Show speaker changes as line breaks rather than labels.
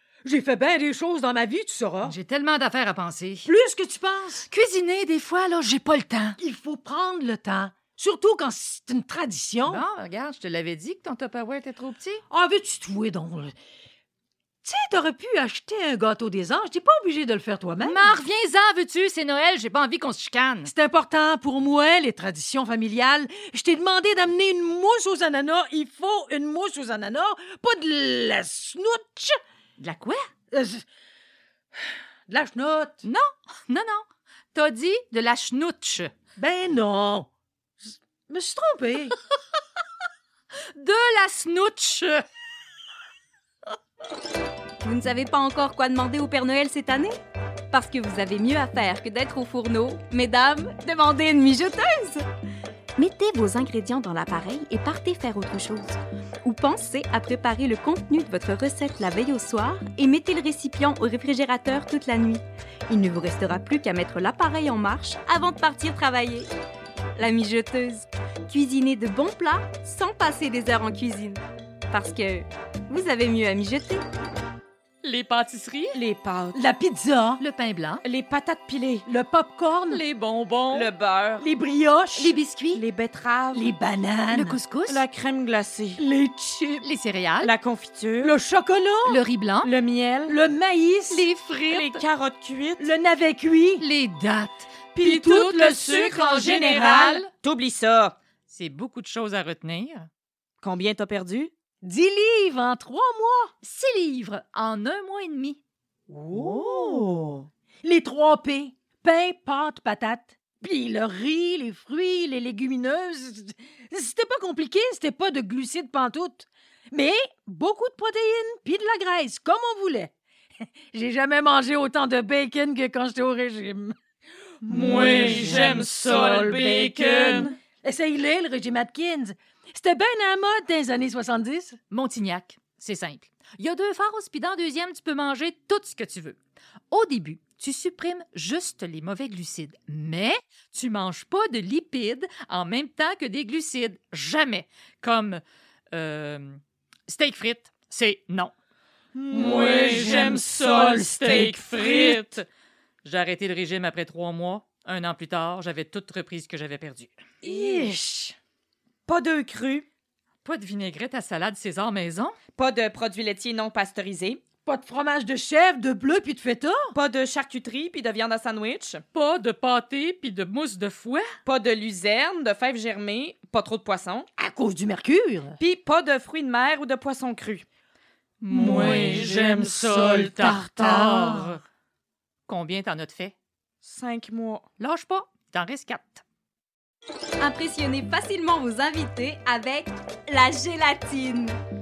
j'ai fait bien des choses dans ma vie, tu sauras.
J'ai tellement d'affaires à penser.
Plus que tu penses,
Cuisiner, des fois, là, j'ai pas le temps.
il faut prendre le temps. Surtout quand c'est une tradition.
Bon, ben, regarde, je te l'avais dit que ton Tupperware était trop petit.
Ah, veux-tu trouver donc? là? Tu sais, t'aurais pu acheter un gâteau des anges. T'es pas obligé de le faire toi-même.
Mar, reviens-en, veux-tu? C'est Noël, j'ai pas envie qu'on se chicane.
C'est important pour moi, les traditions familiales. Je t'ai demandé d'amener une mousse aux ananas. Il faut une mousse aux ananas, pas de la snouche.
De la quoi?
Euh, c'est- de la chenoute.
Non, non. T'as dit de la schnouche.
Ben non. Je me suis trompée.
De la snouche.
Vous ne savez pas encore quoi demander au Père Noël cette année? Parce que vous avez mieux à faire que d'être au fourneau. Mesdames, demandez une mijoteuse! Mettez vos ingrédients dans l'appareil et partez faire autre chose. Ou pensez à préparer le contenu de votre recette la veille au soir et mettez le récipient au réfrigérateur toute la nuit. Il ne vous restera plus qu'à mettre l'appareil en marche avant de partir travailler. La mijoteuse, cuisinez de bons plats sans passer des heures en cuisine. Parce que vous avez mieux à mijoter.
Les pâtisseries,
Les pâtes,
La pizza,
le pain blanc,
les patates pilées,
le popcorn,
les bonbons,
le beurre,
les brioches,
les biscuits,
les betteraves,
les bananes,
le couscous,
la crème glacée,
les chips,
les céréales,
la confiture,
le chocolat,
le riz blanc,
le miel,
le maïs,
les
les
frites,
carottes cuites,
le navet cuit,
les dates.
puis
tout le sucre en général.
T'oublies ça.
C'est beaucoup de choses à retenir.
Combien t'as perdu?
10 livres en trois mois.
Six livres en un mois et demi.
Oh! Les trois P. Pain, pâte, patate. Puis le riz, les fruits, les légumineuses. C'était pas compliqué, c'était pas de glucides pantoute. Mais beaucoup de protéines, puis de la graisse, comme on voulait. J'ai jamais mangé autant de bacon que quand j'étais au régime.
Moi, j'aime ça, le bacon.
Essaye-le, le régime Atkins. C'était bien à la mode dans les années 70.
Montignac, c'est simple. Il y a deux phases, puis dans le deuxième, tu peux manger tout ce que tu veux. Au début, tu supprimes juste les mauvais glucides, mais tu manges pas de lipides en même temps que des glucides. Jamais. Comme euh, steak frites, c'est non.
Moi, j'aime ça, le steak frites.
J'ai arrêté le régime après trois mois. Un an plus tard, j'avais toute reprise que j'avais perdue.
Ish. Pas d'œufs crus,
Pas de vinaigrette à salade César maison?
pas de produits laitiers non pasteurisés,
Pas de fromage de chèvre, de bleu, puis de feta.
pas de charcuterie puis de viande à sandwich,
Pas de pâté puis de mousse de fouet?
pas de luzerne, de fèves germées, pas trop de poissons,
À cause du mercure.
puis pas de fruits de mer ou de poissons crus.
Moi, j'aime ça, le tartare. Combien t'en as de fait?
Cinq mois.
Lâche pas, t'en restes quatre.
Impressionnez facilement vos invités avec la gélatine.